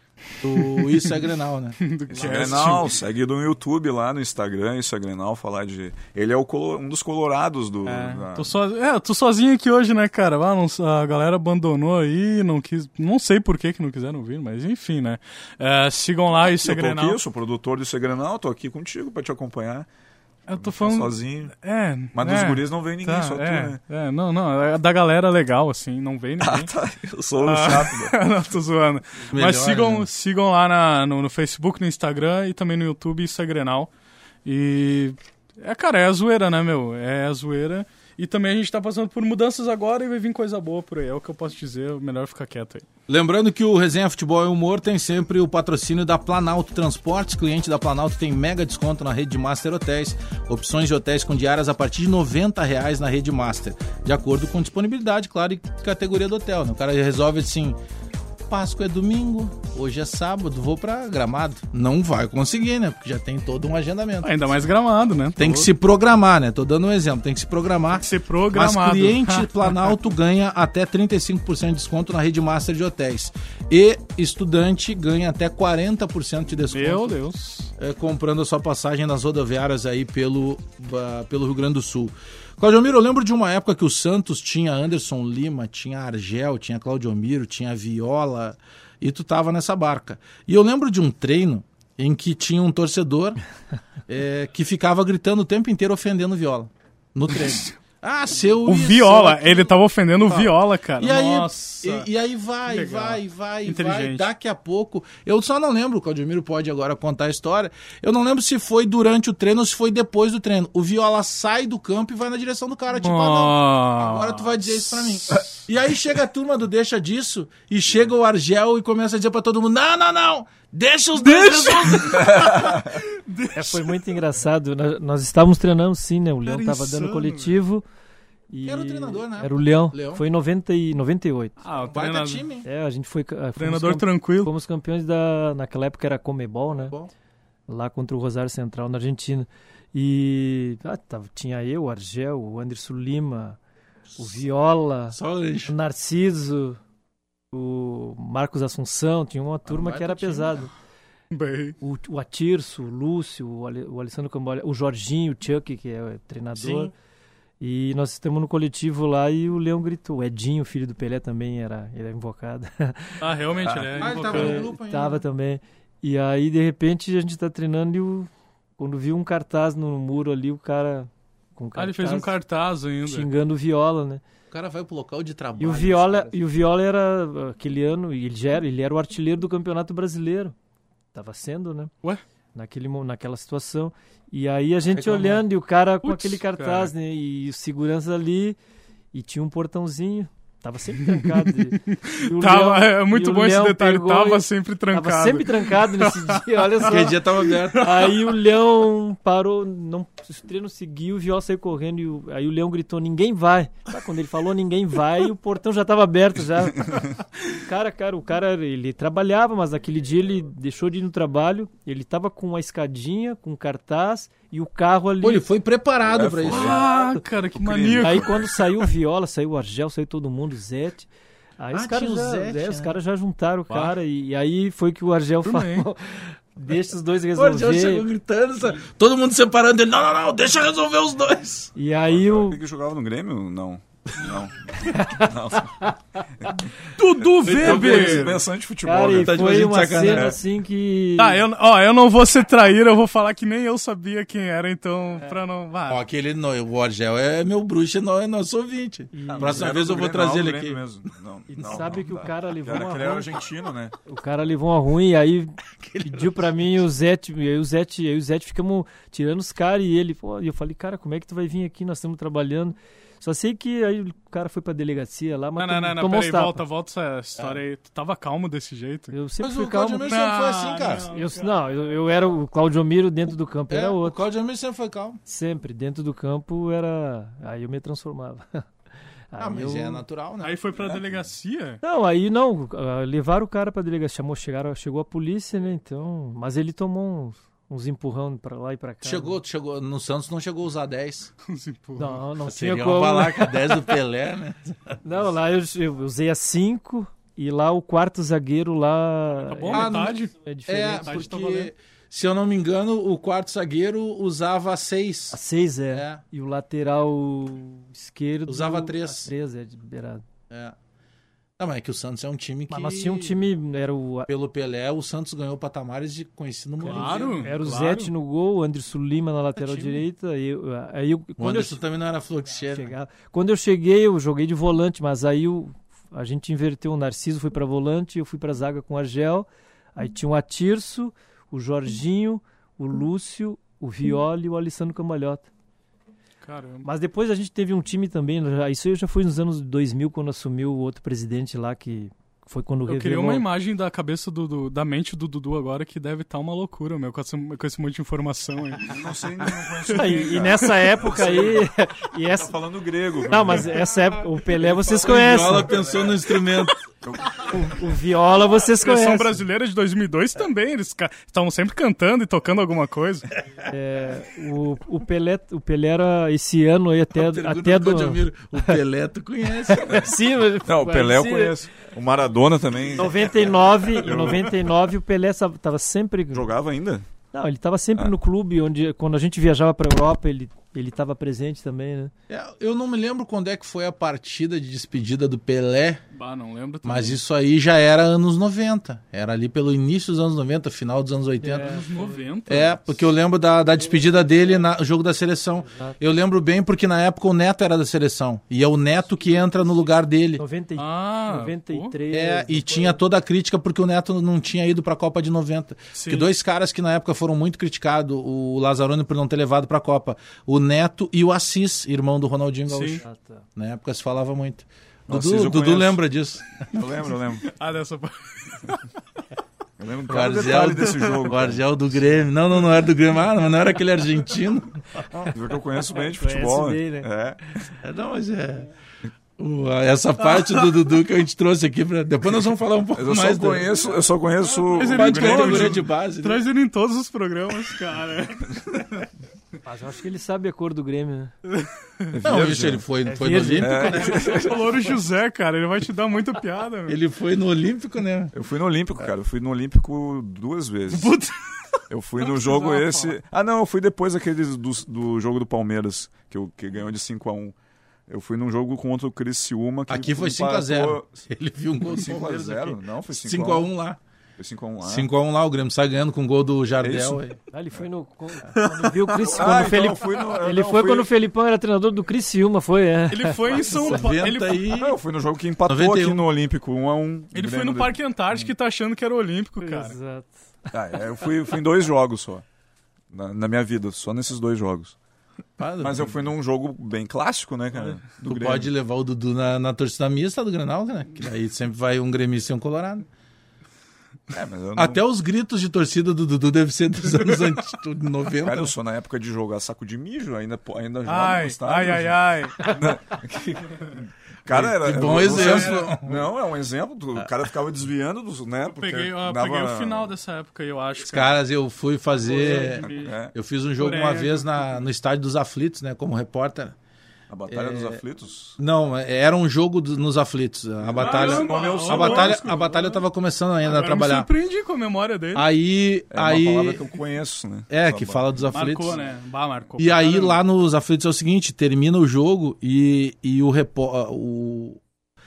do Isso é Grenal, né? Isso é Grenal, segue do YouTube lá no Instagram, isso é Grenal, falar de. Ele é o colo- um dos colorados do. da- É, tô so... é, eu tô sozinho aqui hoje, né, cara? Ah, não- A galera abandonou aí, não quis. Não sei por que, que não quiseram vir, mas enfim, né? É, sigam lá e Eu tô Segrenal. aqui, eu sou produtor do Segrenal, tô aqui contigo pra te acompanhar, Eu tô falando. tá sozinho. É, Mas é, dos guris não vem ninguém, tá, só tu, é, né? É, não, não. É da galera legal, assim, não vem ninguém. Tá, eu sou Ah. o chato. né? Ah, não, tô zoando. Melhor, Mas sigam, né? sigam lá na- no, no Facebook, no Instagram e também no YouTube, isso é Grenal. E. É, cara, é a zoeira, né, meu? É a zoeira. E também a gente tá passando por mudanças agora e vai vir coisa boa por aí. É o que eu posso dizer, melhor ficar quieto aí. Lembrando que o Resenha Futebol e Humor tem sempre o patrocínio da Planalto Transportes. Cliente da Planalto tem mega desconto na rede de Master Hotéis. Opções de hotéis com diárias a partir de R$ 90 reais na rede Master. De acordo com disponibilidade, claro, e categoria do hotel. né? O cara resolve assim... Páscoa é domingo, hoje é sábado, vou pra Gramado. Não vai conseguir, né? Porque já tem todo um agendamento. Ah, Ainda mais gramado, né? Tem que se programar, né? Tô dando um exemplo, então tem que se programar. que ser programado. Mas cliente Planalto ganha até 35% de desconto na rede master de hotéis. E estudante ganha até 40% de desconto Meu Deus. eh, comprando a sua passagem nas rodoviárias aí pelo, ba- pelo Rio Grande do Sul. Claudio Miro, eu lembro de uma época que o Santos tinha Anderson Lima, tinha Argel, tinha Claudio Miro, tinha Viola, e tu tava nessa barca. E eu lembro de um treino em que tinha um é, torcedor eh, que ficava gritando o tempo inteiro ofendendo Viola no treino. Ah, seu. O isso, Viola, aquilo. ele tava ofendendo o Viola, cara. E aí, Nossa. e, e aí vai, Legal. vai, vai, vai. Inteligente. Daqui a pouco. Eu só não lembro, o Claudimiro pode agora contar a história. Eu não lembro se foi durante o treino ou se foi depois do treino. O Viola sai do campo e vai na direção do cara, tipo, ah, não. Agora tu vai dizer isso pra mim. E aí chega a turma do Deixa Disso e chega o Argel e começa a dizer pra todo mundo: Não, não, não! Deixa os dois. resolver." É, foi muito engraçado. Nós, nós estávamos treinando, sim, né? O Leão Cara, estava insano, dando coletivo. E Era o treinador, né? Era o Leão. Leão. Foi em 90 e 98. Ah, o Baita treinador, time, hein? É, a gente foi. ah, Fomos treinador cam- tranquilo. Fomos campeões da. Naquela época era Comebol, né? Bom. Lá contra o Rosário Central, na Argentina. E. Ah, tava, tinha eu, o Argel, o Anderson Lima, o Viola, Só o o Narciso, o Marcos Assunção. Tinha uma turma que um baita era time, né? pesada. Bem. o, o Atirso, o Lúcio, o, Ale, o Alessandro Cambolia, o Jorginho, o Chuck, que é o treinador. Sim. E nós estamos no coletivo lá e o Leão gritou. O Edinho, filho do Pelé, também era, ele era invocado. Ah, realmente, ele é Ah, ele tava invocado. no grupo ainda. Tava também. E aí, de repente, a gente tá treinando e o, quando viu um cartaz no muro ali, o cara. Com Ah, cartaz, ele fez um cartaz ainda. Xingando o viola, né? O cara vai pro local de trabalho. E o Viola, e o Viola era aquele ano, e ele já era, ele era o artilheiro do Campeonato Brasileiro. Tava sendo, né? Ué? Naquele, mo- naquela situação. E aí a gente Reclamando. olhando e o cara com Putz, aquele cartaz, né? E o segurança ali e tinha um portãozinho. Tava sempre trancado. E- e o Tava, Leão- é e muito o bom esse Leão detalhe. pegou Tava e- sempre tava trancado. sempre trancado nesse dia, olha só. Aquele dia tava aberto. Aí o Leão parou, não, o treino seguiu, o Viola saiu correndo, e o- aí o Leão gritou, ninguém vai. Tá, quando ele falou ninguém vai, o portão já estava aberto já. O Cara, cara, o cara, ele trabalhava, mas naquele dia ele deixou de ir no trabalho, ele tava com uma escadinha, com um cartaz, e o carro ali... Pô, ele foi preparado É, pra foi. isso. Ah, cara, que maníaco. Aí quando saiu o Viola, saiu o Argel, saiu todo mundo, o Zete. Aí Ah, os caras tinha o já, Zete, é, os né? caras já juntaram o cara e, e aí foi que o Argel Tudo bem. falou. Deixa os dois O Argel chegou resolver. gritando, sabe? todo mundo separando ele. Não, não, não, deixa eu resolver os dois. E aí o, Ele jogava no Grêmio? Não. Não. Dudu Eu Weber! pensando de futebol. Cara, né? e Tá de foi imagem de uma sacanagem. cena assim que. Tá, eu, ó, eu não vou ser traíra, eu vou falar que nem eu sabia quem era, É. então, pra não. vá. Ó, aquele não, o Argel é meu bruxo, não é nosso ouvinte. Próxima Era um vez do eu vou Grêmio, não, trazer ele do aqui. Grêmio Mesmo. Não, E não, sabe não que o dá. cara levou Cara, uma aquele era ruim. argentino, né? O cara levou uma ruim, e aí pediu pra mim e o Zete. E aí o Zete, e aí o Zete ficamos tirando os caras e ele. Pô, e eu falei, cara, como é que tu vai vir aqui? Nós estamos trabalhando. Só sei que aí o cara foi pra delegacia lá, mas Não, não, tom- não, não, tomou os peraí, tapas. volta, volta essa história É. aí. Tu tava calmo desse jeito? Eu sempre Mas fui o calmo. Claudio Amir sempre foi assim, cara. Não, Eu, não, eu, eu era o Claudio Miro dentro do campo, É, era o outro. Claudio Amir sempre foi calmo. Sempre, dentro do campo era. Aí eu me transformava. Ah, Aí mas eu- é natural, né? Aí foi pra delegacia? Não, aí não, ah, levaram o cara pra delegacia, chamou, chegaram, chegou a polícia, né, então, mas ele tomou uns, uns empurrão pra lá e pra cá. Chegou, chegou, no Santos não chegou a usar 10. Não, não tinha Seria como. uma balaca 10 do Pelé, né? Não, lá eu, eu usei a 5 e lá o quarto zagueiro lá Tá bom, Ah, é, metade? é É, diferente. Tarde tá porque, valendo. se eu não me engano, o quarto zagueiro usava A 6. 6 é. É. E o lateral esquerdo Usava três. a Três é de beirada. É. Não, mas é que o Santos é um time que... Mas nós tinha um time, era o Pelo Pelé, o Santos ganhou patamares de conhecido no mundo inteiro. Claro. era o claro. Zete no gol, o Anderson Lima na lateral direita, e eu- aí eu, O quando eu Anderson também não era fluxeiro. né? Chegava. Quando eu cheguei, eu joguei de volante, mas aí o- a gente inverteu. O Narciso foi pra volante, eu fui pra zaga com o Argel. Aí tinha o Atirso, o Jorginho, o Lúcio, o Viola e o Alessandro Cambalhota. Caramba. Mas depois a gente teve um time também. já- Isso eu já fui nos anos 2000, quando assumiu o outro presidente lá, que foi quando Eu queria uma revelou- imagem da cabeça do, do- da mente do Dudu agora que deve estar uma loucura, meu, com, essa- com esse monte de informação aí. Não sei, não conheço Ah, ninguém, e, e cara. nessa época aí. e Tá essa... falando grego. Não, mas essa época. O Pelé vocês conhecem. Viola pensou no instrumento. O Viola vocês A seleção conhecem. brasileira de 2002 também, eles ca- estavam sempre cantando e tocando alguma coisa. O, É, o Pelé, o Pelé era esse ano aí até, Pergunta até do do. Claudemiro. O Pelé tu conhece. né? Sim, mas- Não, o Pelé eu sim, conheço. é um- O Maradona também 99, em 99 o Pelé sa- tava sempre jogava ainda? Ah. Não, ele tava sempre no clube onde quando a gente viajava para Europa, ele Ele estava presente também, né? É, eu não me lembro quando é que foi a partida de despedida do Pelé, Bah, não lembro. também. mas isso aí já era anos 90. Era ali pelo início dos anos 90, final dos anos 80. Anos 90. É, porque eu lembro da, da despedida dele no jogo da seleção. Eu lembro bem porque na época o Neto era da seleção. E é o Neto que entra no lugar dele. 90, e- Ah, 93. É, e depois- tinha toda a crítica porque o Neto não tinha ido pra Copa de 90. Sim. Que dois caras que na época foram muito criticados, o Lazzaroni por não ter levado pra Copa, o Neto e o Assis, irmão do Ronaldinho Gaúcho. Sim. Ah, tá. Na época se falava muito. O Dudu, Assis eu Dudu conheço. lembra disso. Eu lembro, eu lembro. Ah, dessa parte. Eu lembro cada Guardião detalhe desse jogo. Guardião do Grêmio. Não, não, não era do Grêmio. Ah, mas não era aquele argentino. Tu vê que eu conheço bem de Conhece futebol. bem, né? É. É, não, mas é. o- a- essa parte do Dudu que a gente trouxe aqui, pra, depois nós vamos falar um pouco Mas eu mais. só conheço, eu só conheço o Do, ele parte entrou, categoria né? de base. né? Traz ele em todos os programas, cara. Mas eu acho que ele sabe a cor do Grêmio, né? Não, isso ele foi, É foi no verde, Olímpico. O Louro José, cara, ele vai te dar muita piada, meu. Ele foi no Olímpico, né? Eu fui no Olímpico, cara. Eu fui no Olímpico duas vezes. Puta. Eu fui Não no jogo precisava esse. falar. Ah, não, eu fui depois daqueles do, do jogo do Palmeiras, que, eu- que ganhou de 5x1. Eu fui num jogo contra o Criciúma. Que Aqui foi empatou- 5x0. Ele viu um gol do 5 a Palmeiras 0? aqui. Não, foi 5 a 1. 5x1 lá. Foi 5 a ah. 1 lá. 5x1 lá, o Grêmio sai ganhando com o gol do isso. Jardel. aí. Ah, ele foi no. Quando viu o Cris. Ah, quando o então Felipe- eu fui no, eu Ele não, foi fui- quando o Felipão era treinador do Criciúma, foi, é. Ele foi em São Paulo. Ele, 90 e... Não, Ah, eu fui no jogo que empatou 91. aqui no Olímpico, 1 a 1 ele foi Grêmio no Parque Antártico e tá achando que era olímpico, cara. Exato. Ah, é, eu fui, eu fui em dois jogos só. Na, na minha vida, só nesses dois jogos. Mas eu fui num jogo bem clássico, né, cara? Do Tu Grêmio. pode levar o Dudu na, na torcida mista do Granal, né? Que daí sempre vai um gremista e um colorado. É, mas eu não- Até os gritos de torcida do Dudu deve ser dos anos antes, do 90. Cara, eu sou na época de jogar saco de mijo, ainda, pô, ainda jogo no Ai, estádio. ai, ai, ai. Cara, era. Que bom eu não sei exemplo. se- Não, é um exemplo. do- O cara ficava desviando dos. Né, porque Peguei, eu dava- peguei o final dessa época, eu acho. Os caras, eu fui fazer. É, Eu fiz um jogo uma vez na, no estádio dos aflitos, né? Como repórter. a Batalha É. dos Aflitos. Não, era um jogo do- nos aflitos. A Ah, batalha. Caramba, a olha, batalha, Vasco. a batalha eu tava começando ainda a Agora é um eu me trabalhar. Ah, surpreendi com a memória dele. Aí. É uma aí palavra que eu conheço, né? é, Essa que ba- fala dos aflitos. marcou, né? Bah, marcou. E aí Caramba. lá nos aflitos é o seguinte, termina o jogo e, e o, repó- o